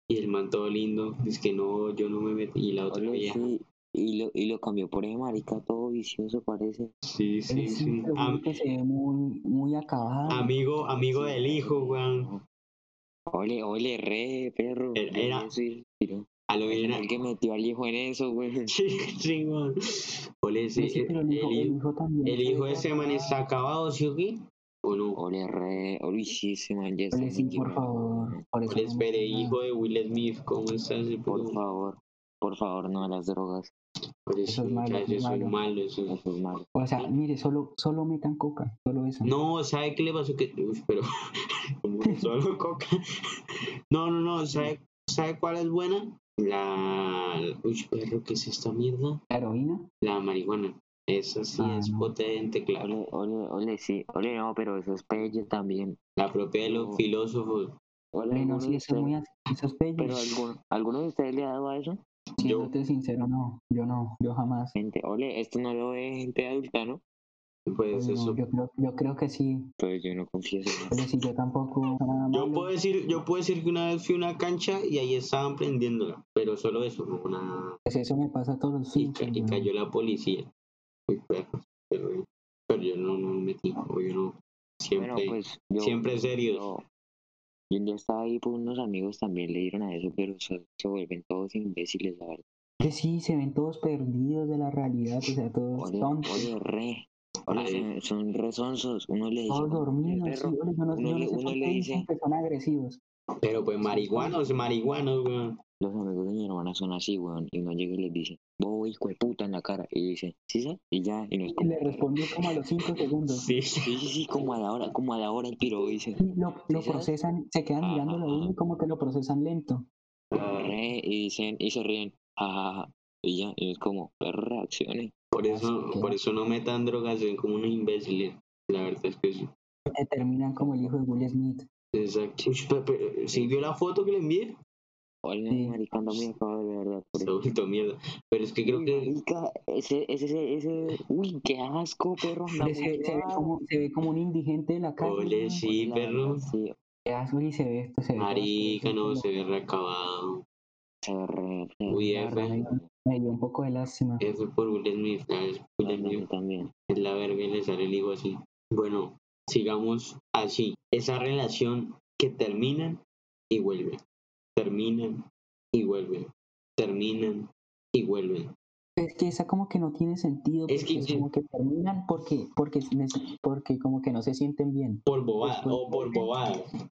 Y el man todo lindo, dice que no, yo no me metí. Y la otra Ole, vieja. sí, Y lo, y lo cambió por ese marica todo vicioso parece. Sí, sí, Sí, sí. pero Am- uno que se ve muy, muy acabado. amigo, amigo Sí, del hijo, sí, weón. no. Ole, ole, re, perro. Era- Yo era- vi eso y- pero- A lo bien. El que metió al hijo en eso, güey. Sí, sí, weón. Ole, sí, Sí, sí, eh, pero el hijo, el el, hijo también. el se hijo ve de ese man acabado. está acabado, ¿sí o qué? ¿O no? Ole, re, ole, sí, ese man ya está Ole, sí, muy por quemado, favor. güey. Por eso Ole, no me espere, hace nada. hijo de Will Smith, ¿cómo estás? Por favor, por favor, no a las drogas. Ole, Eso Pues es sí, malo, claro, eso es eso es malo. malo, eso es- Eso es malo. O sea, mire, solo, solo metan coca, solo esa. No, ¿sabe qué le pasó? Que, uy, pero como que solo coca. No, no, no, ¿sabe, ¿sabe cuál es buena? La. Uy, perro, ¿qué es esta mierda? La heroína. La marihuana. Esa sí Ah, es no. potente, claro. Ole, ole, ole, sí. Ole, no, pero eso es pelle también. La propia de Oh. los No. filósofos. Ole, Ole, ¿alguno no, de sí, eso es ustedes- muy así, eso es bello. Pero alguno, ¿alguno de ustedes le ha dado a eso? Siéndote sincero, no, yo no, yo jamás. Gente, ole, esto no lo ve gente adulta, ¿no? Pues Oye, no, eso. yo, creo, yo creo que sí, Pues yo no confieso. pero si yo tampoco. nada Yo malo. puedo decir, yo puedo decir que una vez fui a una cancha y ahí estaban prendiéndola. Pero solo eso, no, una. Pues eso me pasa todos los Y, fines. ca- y weón. Pues, cayó la policía. Uy, perro, perro, obvio, no. Siempre, Bueno, pues yo, siempre serios. yo, yo un día estaba ahí por unos amigos también le dieron a eso, pero se, se vuelven todos imbéciles, la verdad. Que sí, se ven todos perdidos de la realidad, o sea, todos Odio, tontos, odio, re. Odio, Ay. son, son rezonsos. Uno le dice todos dormidos. el perro. sí, yo no- uno yo no le- sé por uno qué le dice- dicen que son agresivos. Pero pues marihuanos, marihuanos, weón. Los amigos de mi hermana son así, weón. Y uno llega y les dice, vos, hijo de puta, en la cara. Y dice, ¿sí, sí? Y ya, y nos Y le respondió como a los cinco segundos. Sí. Sí, sí, sí, como a la hora, como a la hora el piro dice, Y lo, lo ¿Sí sabes? procesan, se quedan Ajá, mirándolo a uno y como que lo procesan lento. re, eh, y dicen, y se ríen, jajaja. Y ya, y es como, perro, reaccione. Por eso, Así que- por eso no metan drogas, son como unos imbéciles. La verdad es que sí. Eh, Terminan como el hijo de Will Smith. Exacto. Uy, pe- pe- ¿Sí vio la foto que le envié? Hola, Sí. marica, anda muy acabado, de verdad. por Se ha eso. vuelto mierda. Pero es que creo Uy, que. Marica, ese, ese, ese, ese, uy, qué asco, perro, Se, anda muy se- se ve acabado. como, se ve como un indigente de la calle. Ole, ¿no? sí, La perro. verdad, Sí, Qué asco, y se ve esto, se ve todo Marica, no, asqueroso, se ve reacabado. se re, se Uy, la F. verdad, me dio- Me dio un poco de lástima. F por Will Smith. ah, es re, Will Smith. también, también. Es la verga y le sale el higo así. Bueno, sigamos así. Esa relación que terminan y vuelven. Terminan y vuelven. Terminan y vuelven. Es que esa como que no tiene sentido. Es Es que que es yo- como que terminan porque, porque, nes- porque como que no se sienten bien. Por bobadas Pues, o por bobadas.